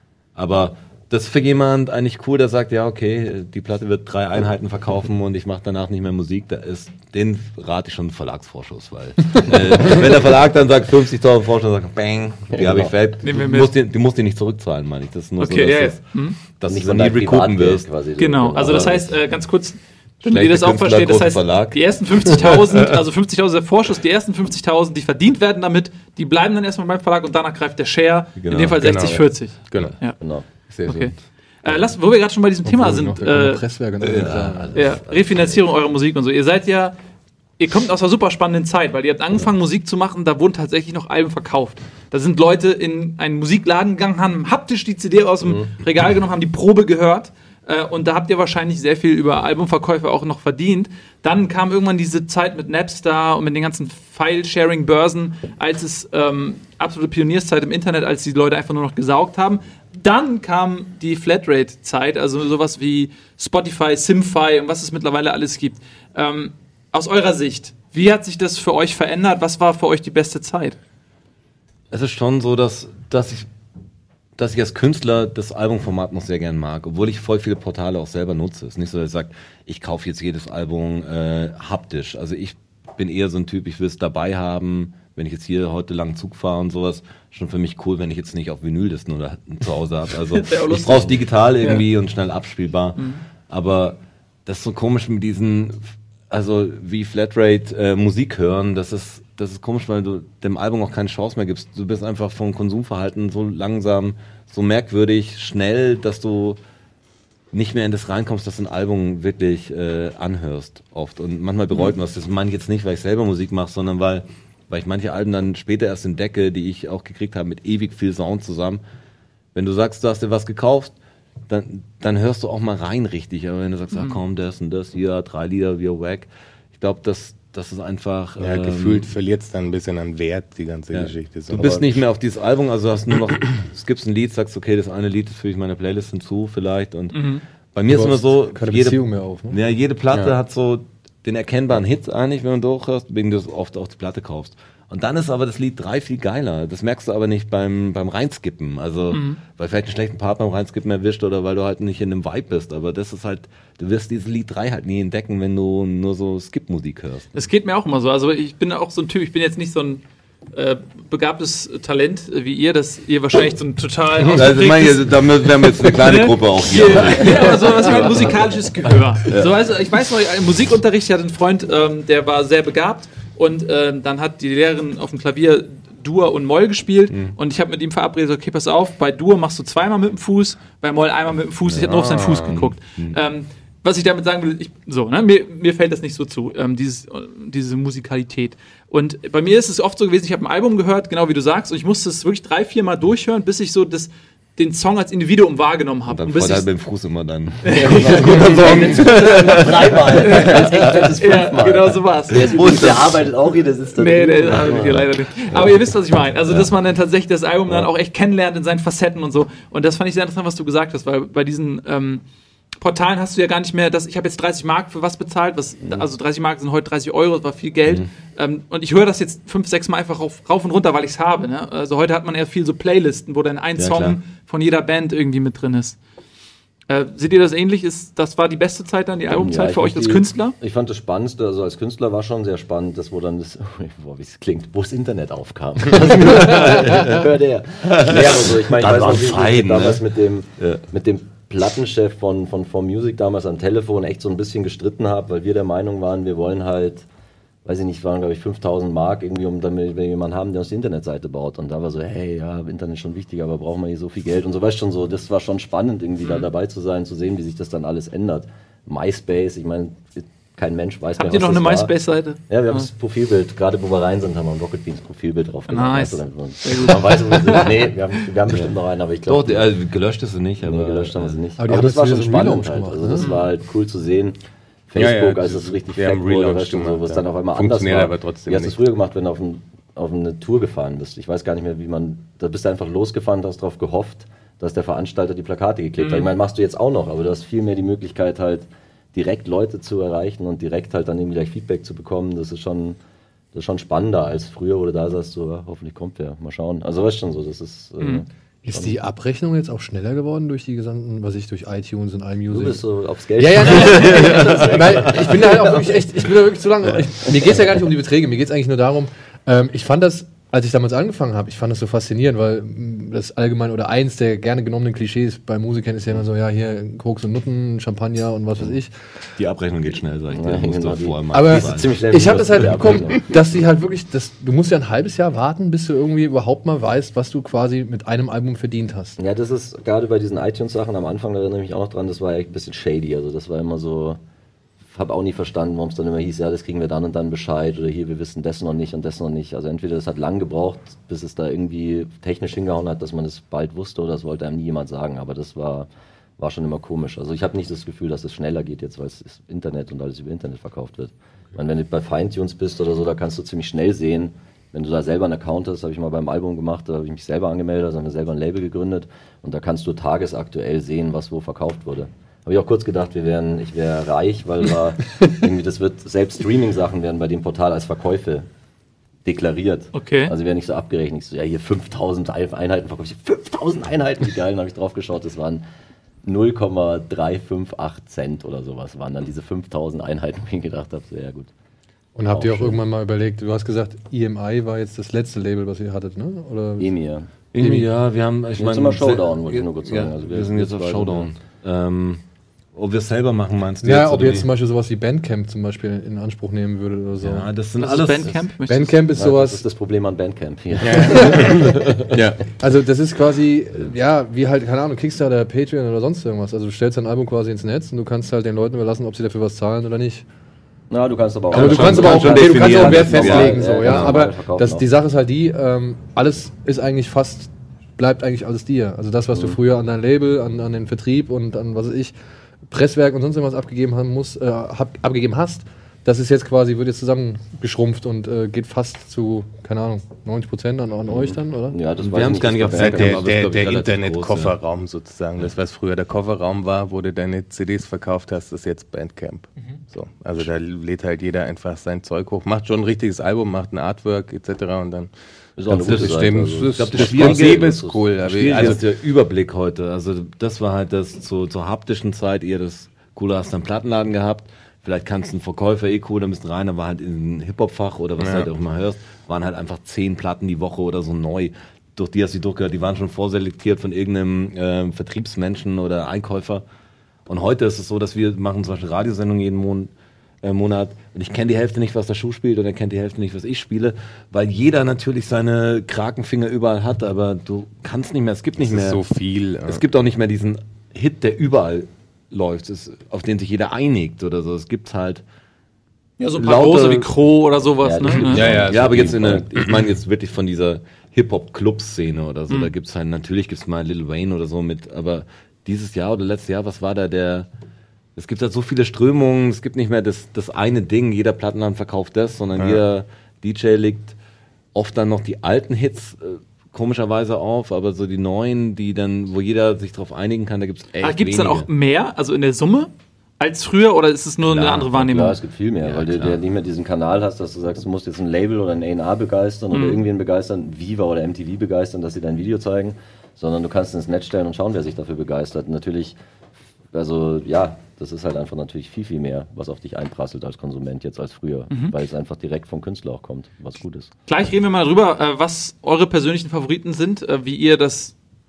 Aber das ist für jemand eigentlich cool, der sagt, ja, okay, die Platte wird drei Einheiten verkaufen und ich mache danach nicht mehr Musik, da ist, den rate ich schon einen Verlagsvorschuss, weil äh, wenn der Verlag dann sagt 50.000 Vorschuss, sagt bang, die Ja, habe ich genau. wir du musst, die, die musst die nicht zurückzahlen, meine ich. Das ist nur Okay, so, ja, ja. dass, Hm? das, dass nicht du nie recoupen wirst. quasi. so. Genau, also das heißt, äh, ganz kurz, damit Schlechte ihr das auch versteht, das heißt, Verlag. die ersten 50.000, also 50.000 der Vorschuss, die ersten 50.000, die verdient werden damit, die bleiben dann erstmal beim Verlag und danach greift der Share, in Genau, dem Fall genau. 60, 40. Genau. Ja, Genau. Sehr okay. schön. Äh, lass, wo wir gerade schon bei diesem Thema Obwohl sind, noch der äh, so. Ja. ja, Refinanzierung eurer Musik und so. Ihr seid ja, ihr kommt aus einer super spannenden Zeit, weil ihr habt angefangen Musik zu machen, da wurden tatsächlich noch Alben verkauft. Da sind Leute in einen Musikladen gegangen, haben haptisch die CD aus dem Regal genommen, haben die Probe gehört. Äh, und da habt ihr wahrscheinlich sehr viel über Albumverkäufe auch noch verdient. Dann kam irgendwann diese Zeit mit Napstar und mit den ganzen File-Sharing-Börsen, als es ähm, absolute Pionierszeit im Internet, als die Leute einfach nur noch gesaugt haben. Dann kam die Flatrate-Zeit, also sowas wie Spotify, Simfy und was es mittlerweile alles gibt. Ähm, aus eurer Sicht, wie hat sich das für euch verändert? Was war für euch die beste Zeit? Es ist schon so, dass, dass ich dass ich als Künstler das Albumformat noch sehr gern mag, obwohl ich voll viele Portale auch selber nutze. Es ist nicht so, dass ich sage, ich kaufe jetzt jedes Album äh, haptisch. Also ich bin eher so ein Typ, ich will es dabei haben, wenn ich jetzt hier heute lang Zug fahre und sowas. Schon für mich cool, wenn ich jetzt nicht auf Vinyllisten oder zu Hause habe. Also ich es digital irgendwie und schnell abspielbar. Aber das ist so komisch mit diesen, also wie Flatrate äh, Musik hören, das ist, das ist komisch, weil du dem Album auch keine Chance mehr gibst. Du bist einfach vom Konsumverhalten so langsam, so merkwürdig, schnell, dass du nicht mehr in das reinkommst, dass du ein Album wirklich äh, anhörst oft. Und manchmal bereut man es. Das meine ich jetzt nicht, weil ich selber Musik mache, sondern weil, weil ich manche Alben dann später erst entdecke, die ich auch gekriegt habe mit ewig viel Sound zusammen. Wenn du sagst, du hast dir was gekauft, dann, dann hörst du auch mal rein richtig. Aber wenn du sagst, Mhm. ah komm, das und das, hier, drei Lieder, wir wack. Ich glaube, das, das ist einfach. Ja, ähm, gefühlt verliert es dann ein bisschen an Wert, die ganze ja. Geschichte. So. Du bist nicht mehr auf dieses Album, also hast nur noch, es gibt ein Lied, sagst, okay, das eine Lied füge ich meine Playlist hinzu vielleicht. Und Mhm. bei mir ist Du immer baust so, keine jede, Beziehung mehr auf. Ne? ja, jede Platte Ja. hat so den erkennbaren Hit eigentlich, wenn du durchhörst, wegen du oft auch die Platte kaufst. Und dann ist aber das Lied 3 viel geiler. Das merkst du aber nicht beim, beim Reinskippen. Also, Mhm. weil vielleicht einen schlechten Part beim Reinskippen erwischt oder weil du halt nicht in dem Vibe bist. Aber das ist halt, du wirst dieses Lied 3 halt nie entdecken, wenn du nur so Skip-Musik hörst. Das geht mir auch immer so. Also ich bin auch so ein Typ, ich bin jetzt nicht so ein äh, begabtes Talent äh, wie ihr, dass ihr wahrscheinlich so ein total Also, ich meine, damit wären wir jetzt eine kleine Gruppe auch hier. ja, so was wie ein musikalisches Gehör. So, also, ich weiß noch, im Musikunterricht, ich hatte einen Freund, ähm, der war sehr begabt und ähm, dann hat die Lehrerin auf dem Klavier Dur und Moll gespielt und ich habe mit ihm verabredet, okay, pass auf, bei Dur machst du zweimal mit dem Fuß, bei Moll einmal mit dem Fuß. Ich habe nur auf seinen Fuß geguckt. Ähm, was ich damit sagen will, ich, so, ne, mir, mir fällt das nicht so zu, ähm, dieses, äh, diese Musikalität. Und bei mir ist es oft so gewesen, ich habe ein Album gehört, genau wie du sagst, und ich musste es wirklich drei, vier Mal durchhören, bis ich so das, den Song als Individuum wahrgenommen habe. Dann Und er ich- halt dem Fuß immer dann. Dreimal. Als echtes Ja, fünfmal. genau so war's. Der, ist übrigens, der arbeitet auch hier, der sitzt da Nee, der arbeitet hier leider nicht. Aber ihr wisst, was ich meine. Also, dass man dann tatsächlich das Album dann auch echt kennenlernt in seinen Facetten und so. Und das fand ich sehr interessant, was du gesagt hast, weil bei diesen ähm, Portalen hast du ja gar nicht mehr, dass ich habe jetzt 30 Mark für was bezahlt, was, also 30 Mark sind heute 30 Euro, das war viel Geld. Ähm, und ich höre das jetzt fünf, sechs Mal einfach rauf, rauf und runter, weil ich es habe. Ne? Also heute hat man eher viel so Playlisten, wo dann ein Ja, Song klar. von jeder Band irgendwie mit drin ist. Äh, seht ihr das ähnlich? Ist, das war die beste Zeit dann, die Albumzeit Ja, für euch als die- Künstler? Ich fand das Spannendste, also als Künstler war schon sehr spannend, das, wo dann das, boah, wie es klingt, wo das Internet aufkam. Hör der. Nee, aber so, ich meine, ich Dann weiß waren noch, wie ich Zeiten, damals ne? mit dem, Ja. mit dem Plattenchef von, von, von Music damals am Telefon echt so ein bisschen gestritten habe, weil wir der Meinung waren, wir wollen halt, weiß ich nicht, waren glaube ich 5000 Mark irgendwie, um damit wir jemanden haben, der uns die Internetseite baut. Und da war so, hey, ja, Internet ist schon wichtig, aber brauchen wir hier so viel Geld und so, weißt schon so, das war schon spannend irgendwie Mhm. da dabei zu sein, zu sehen, wie sich das dann alles ändert. MySpace, ich meine, kein Mensch weiß Habt mehr, ihr noch was eine das. MySpace-Seite? Ja, wir haben das Profilbild, gerade wo wir rein sind, haben wir ein Rocket Beans Profilbild drauf gemacht. Nice. Also, dann- Man weiß, wo wir sind. Nee, wir haben, wir haben bestimmt noch einen, aber ich Doch, glaube, die, also, gelöscht ist sie nicht, aber. nee, gelöscht haben wir sie nicht. Aber Aber, das war schon spannend halt. Also ne? das war halt cool zu sehen. Ja, ja, Facebook, das- als es richtig wir haben fett wurde, du, so, gemacht, wo es ja. dann auf einmal anders war. aber trotzdem Wie hast du es früher gemacht, wenn du auf, ein, auf eine Tour gefahren bist? Ich weiß gar nicht mehr, wie man, da bist du einfach losgefahren, hast darauf gehofft, dass der Veranstalter die Plakate geklebt hat. Ich meine, machst du jetzt auch noch, aber du hast viel mehr die Möglichkeit halt direkt Leute zu erreichen und direkt halt dann irgendwie gleich Feedback zu bekommen. Das ist schon, das ist schon spannender als früher, wo du da sagst, so, ja, hoffentlich kommt der, mal schauen. Also weißt schon so, das ist... Äh, Ist die Abrechnung jetzt auch schneller geworden durch die gesamten, was ich durch iTunes und Du iMusic? bist so aufs Geld. Ja, ja, nee. Weil ich bin da halt auch wirklich echt, ich bin da wirklich zu lange. Ich, mir geht es ja gar nicht um die Beträge, mir geht es eigentlich nur darum, ähm, ich fand das, als ich damals angefangen habe, ich fand das so faszinierend, weil mm, das allgemein oder eins der gerne genommenen Klischees bei Musikern ist ja immer so, ja, hier Koks und Nutten, Champagner und was weiß ich. Die Abrechnung geht schnell, sag ich dir. Ja, genau, vorher Aber Das ist ziemlich schnell ich habe das halt bekommen, dass die halt wirklich, das, du musst ja ein halbes Jahr warten, bis du irgendwie überhaupt mal weißt, was du quasi mit einem Album verdient hast. Ja, das ist gerade bei diesen iTunes-Sachen am Anfang, da erinnere ich mich auch noch dran, das war echt ein bisschen shady. Also das war immer so, habe auch nie verstanden, warum es dann immer hieß, ja, das kriegen wir dann und dann Bescheid oder hier, wir wissen das noch nicht und das noch nicht. Also entweder das hat lang gebraucht, bis es da irgendwie technisch hingehauen hat, dass man es bald wusste oder das wollte einem nie jemand sagen. Aber das war, war schon immer komisch. Also ich habe nicht das Gefühl, dass es schneller geht jetzt, weil es Internet und alles über Internet verkauft wird. Ich meine, wenn du bei Feintunes bist oder so, da kannst du ziemlich schnell sehen, wenn du da selber einen Account hast, habe ich mal beim Album gemacht, da habe ich mich selber angemeldet, also haben wir selber ein Label gegründet und da kannst du tagesaktuell sehen, was wo verkauft wurde. Habe ich auch kurz gedacht, wir wären, ich wäre reich, weil wir irgendwie das wird selbst Streaming-Sachen werden bei dem Portal als Verkäufe deklariert. Okay. Also wäre nicht so abgerechnet. Ich so, ja, hier 5000 Einheiten verkaufe ich. 5000 Einheiten, wie geil. Dann habe ich drauf geschaut, das waren 0,358 Cent oder sowas waren dann diese 5000 Einheiten, wo ich gedacht habe, so, ja gut. Und habt ihr Auch schön. irgendwann mal überlegt, du hast gesagt, EMI war jetzt das letzte Label, was ihr hattet, ne? Oder Emir. Irgendwie, ja, wir haben, ich Jetzt meine. sind wir Showdown, wollte ich nur kurz ja, sagen. Also wir, wir- sind jetzt auf Showdown. Ähm, ob wir es selber machen, meinst du? ja, jetzt, ob jetzt zum Beispiel sowas wie Bandcamp zum Beispiel in Anspruch nehmen würdet oder so. Ja, das sind Was alles. ist Bandcamp? Bandcamp ist Ja, das sowas, ist das Problem an Bandcamp hier. Ja. also das ist quasi, ja, wie halt, keine Ahnung, Kickstarter, Patreon oder sonst irgendwas. Also du stellst dein Album quasi ins Netz und du kannst halt den Leuten überlassen, ob sie dafür was zahlen oder nicht. Na, du kannst aber auch. Aber du kannst aber auch, schon okay, du kannst auch Wert das festlegen, so, ja, ja. genau, aber das, die Sache ist halt die, ähm, alles ist eigentlich fast bleibt eigentlich alles dir. Also das, was Mhm. du früher an dein Label, an, an den Vertrieb und an was weiß ich, Presswerk und sonst irgendwas abgegeben haben muss, äh, hab, abgegeben hast, das ist jetzt quasi, wird jetzt zusammengeschrumpft und äh, geht fast zu, keine Ahnung, 90 Prozent an, an euch dann, oder? Ja, das Wir ich haben's gar nicht auf Der, der, der, der Internet-Kofferraum sozusagen. Das, was früher der Kofferraum war, wo du deine CDs verkauft hast, ist jetzt Bandcamp. So, also da lädt halt jeder einfach sein Zeug hoch, macht schon ein richtiges Album, macht ein Artwork etc. und dann Ist auch eine gute Seite, also. Ich glaube, das das Schwierige ist- cool. Aber Schwierig also, ist der Überblick heute. Also das war halt das zu, zur haptischen Zeit eher das Coole, hast du einen Plattenladen gehabt. Vielleicht kannst du einen Verkäufer eh cool, da bist du rein, aber halt in ein Hip-Hop-Fach oder was Ja. du halt auch mal hörst, waren halt einfach zehn Platten die Woche oder so neu. Durch die hast du durchgehört, die waren schon vorselektiert von irgendeinem ähm, Vertriebsmenschen oder Einkäufer. Und heute ist es so, dass wir machen zum Beispiel Radiosendungen jeden Mon äh, Monat und ich kenne die Hälfte nicht, was der Schuh spielt und er kennt die Hälfte nicht, was ich spiele, weil jeder natürlich seine Krakenfinger überall hat, aber du kannst nicht mehr, es gibt nicht es mehr ist so viel. es gibt auch nicht mehr diesen Hit, der überall läuft, es, auf den sich jeder einigt oder so. Es gibt halt. Ja, so ein paar große wie Crow oder sowas, Ja, ne? Ja. Ja, ja, aber jetzt in der, ich meine jetzt wirklich von dieser Hip-Hop-Club-Szene oder Mhm. so. Da gibt's halt, natürlich gibt's mal Lil Wayne oder so mit, aber dieses Jahr oder letztes Jahr, was war da der. Es gibt halt so viele Strömungen, es gibt nicht mehr das, das eine Ding, jeder Plattenladen verkauft das, sondern Ja. jeder DJ legt oft dann noch die alten Hits äh, komischerweise auf, aber so die neuen, die dann, wo jeder sich drauf einigen kann, da gibt's echt Ah, Gibt es dann auch mehr, also in der Summe, als früher oder ist es nur eine Klar, andere Wahrnehmung? Klar, es gibt viel mehr, Ja, weil du klar. ja nicht mehr diesen Kanal hast, dass du sagst, du musst jetzt ein Label oder ein A&R begeistern Mhm. oder irgendwen begeistern, Viva oder MTV begeistern, dass sie dein Video zeigen, sondern du kannst ins Netz stellen und schauen, wer sich dafür begeistert. Und natürlich, also ja, das ist halt einfach natürlich viel, viel mehr, was auf dich einprasselt als Konsument jetzt als früher, Mhm. weil es einfach direkt vom Künstler auch kommt, was gut ist. Gleich reden wir mal drüber, äh, was eure persönlichen Favoriten sind, äh, wie ihr das